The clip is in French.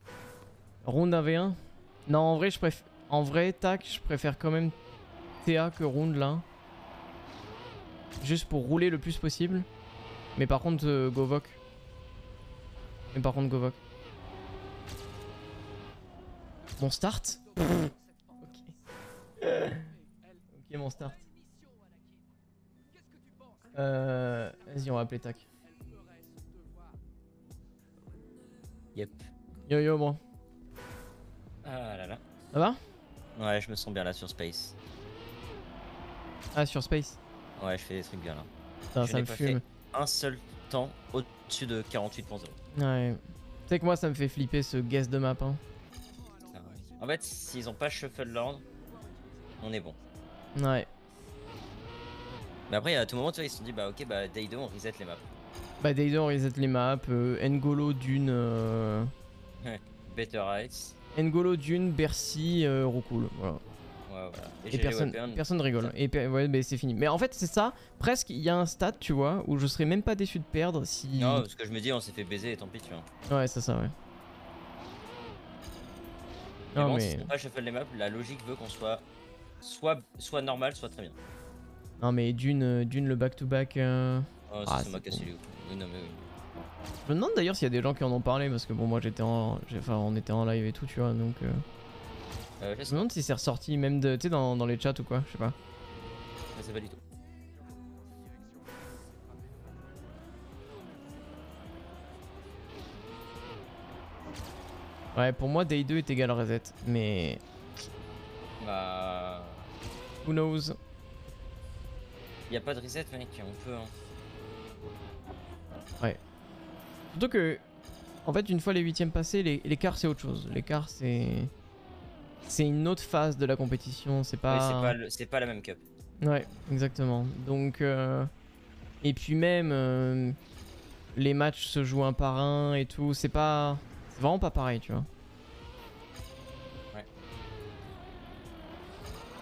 Round 1v1 Non en vrai je préfère... En vrai tac je préfère quand même TA que round là. Juste pour rouler le plus possible. Mais par contre euh, Govok. Mais par contre Govok. Bon start? Ok. Ok mon start. Euh, Vas-y, on va appeler Tac. Yep. Yo yo, moi. Ah là là. Ça va? Ouais, je me sens bien là sur Space. Ah, sur Space Ouais, je fais des trucs bien là. Putain, ça me fume. un seul temps au-dessus de 48.0. Ouais. Tu sais que moi, ça me fait flipper ce guess de map. Hein. En fait, s'ils ont pas shuffle l'ordre, on est bon. Ouais. Mais après, à tout moment, tu vois, ils se sont dit, bah ok, bah Day 2, on reset les maps. Bah Day 2, on reset les maps. Euh, Ngolo, Dune. Euh... Better Heights. Ngolo, Dune, Bercy, euh. Voilà. Voilà. Et, personne, personne rigole. Et ouais, mais c'est fini. Mais en fait, c'est ça. Presque, il y a un stade, tu vois, où je serais même pas déçu de perdre si. Non, parce que je me dis, on s'est fait baiser et tant pis, tu vois. Ouais, c'est ça, ouais. non, mais. Si on pas shuffle les maps, la logique veut qu'on soit soit, soit normal, soit très bien. Non mais Dune, euh, Dune le back-to-back... euh, Oh, Ah, ça m'a cassé les. Oui, non, mais oui. Je me demande d'ailleurs s'il y a des gens qui en ont parlé parce que bon moi j'étais en... Enfin on était en live et tout tu vois donc... euh, Euh, je me demande si c'est ressorti même de... Tu sais dans, dans les chats ou quoi, je sais pas. je sais pas du tout. Ouais pour moi Day 2 est égal reset mais... Bah. Who knows? Y a pas de reset, mec, on peut. Hein. Surtout que... En fait une fois les huitièmes passés, les- l'écart c'est autre chose. L'écart c'est... C'est une autre phase de la compétition, c'est Oui, pas... c'est pas, la même cup. Ouais, exactement. Donc, euh, et puis même, euh, les matchs se jouent un par un et tout. C'est pas, c'est vraiment pas pareil, tu vois. Ouais.